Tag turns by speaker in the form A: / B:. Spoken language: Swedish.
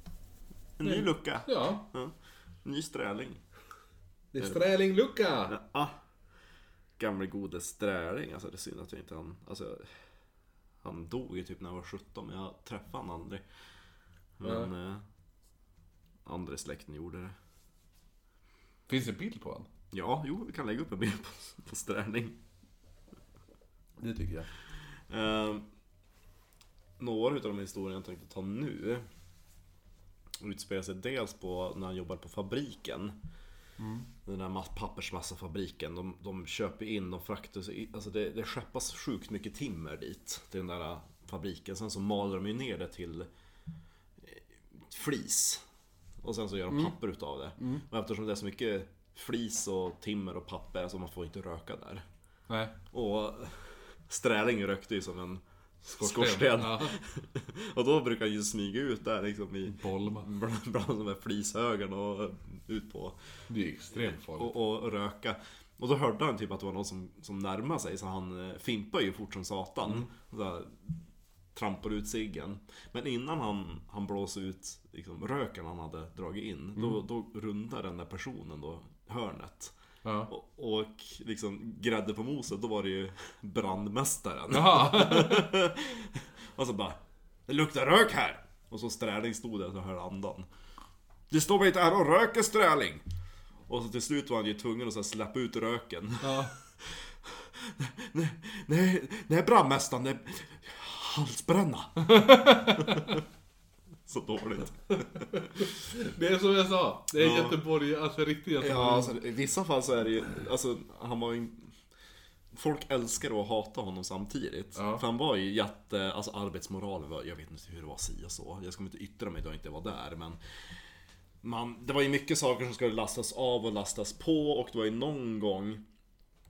A: En ny
B: Mm.
A: lucka.
B: Ja,
A: Ny sträling.
B: det är Sträling-lucka.
A: Ja. Ah. Gamle gode sträling. Alltså det är synd att jag inte han... Alltså, han dog ju typ när jag var 17, men jag träffade han aldrig. Men... Eh, andra släkten gjorde det.
B: Finns det bild på honom?
A: Ja, jo, vi kan lägga upp en bild på, på sträling.
B: Det tycker jag.
A: Eh, några utav de historier jag tänkte ta nu utspelar sig dels på när han jobbar på fabriken. Den där ma- pappersmassafabriken. De, de köper in, de fraktar sig- alltså det, det skeppas sjukt mycket timmer dit. Till den där fabriken. Sen så maler de ju ner det till eh, flis. Och sen så gör de papper utav det. Och eftersom det är så mycket flis och timmer och papper så man får inte röka där.
B: Nej.
A: Och Sträling rökte ju som en skorsten.
B: Ja.
A: Och då brukar han ju smyga ut där liksom i
B: Bolma.
A: bland, bland de här flishögarna och ut på
B: Det är extremt farligt.
A: och, och röka. Och då hörde han typ att det var någon som, som närmade sig så han eh, fimpade ju fort som satan. Så här, trampade ut ciggen. Men innan han, han blåste ut liksom, röken han hade dragit in, då, då rundade den där personen då hörnet.
B: Ja.
A: Och, och liksom grädde på moset, då var det ju brandmästaren.
B: Jaha.
A: Och så bara Det luktar rök här! Och så Sträling stod där och hörde andan Det står mig inte här och röker Sträling! Och så till slut var han ju tvungen att så här släppa ut röken
B: Ja.
A: Nej, nej, nej brandmästaren, det... Halsbränna! så dåligt
B: Det är som jag sa. Det är
A: Ja.
B: Göteborg, alltså riktigt Göteborg.
A: Ja, alltså, i vissa fall så är det ju, alltså han var ju Folk älskar och hatar honom samtidigt.
B: Ja.
A: För han var ju jätte, alltså arbetsmoralen var, jag vet inte hur det var si och så. Jag ska inte yttra mig då jag inte var där men man, Det var ju mycket saker som skulle lastas av och lastas på och det var ju någon gång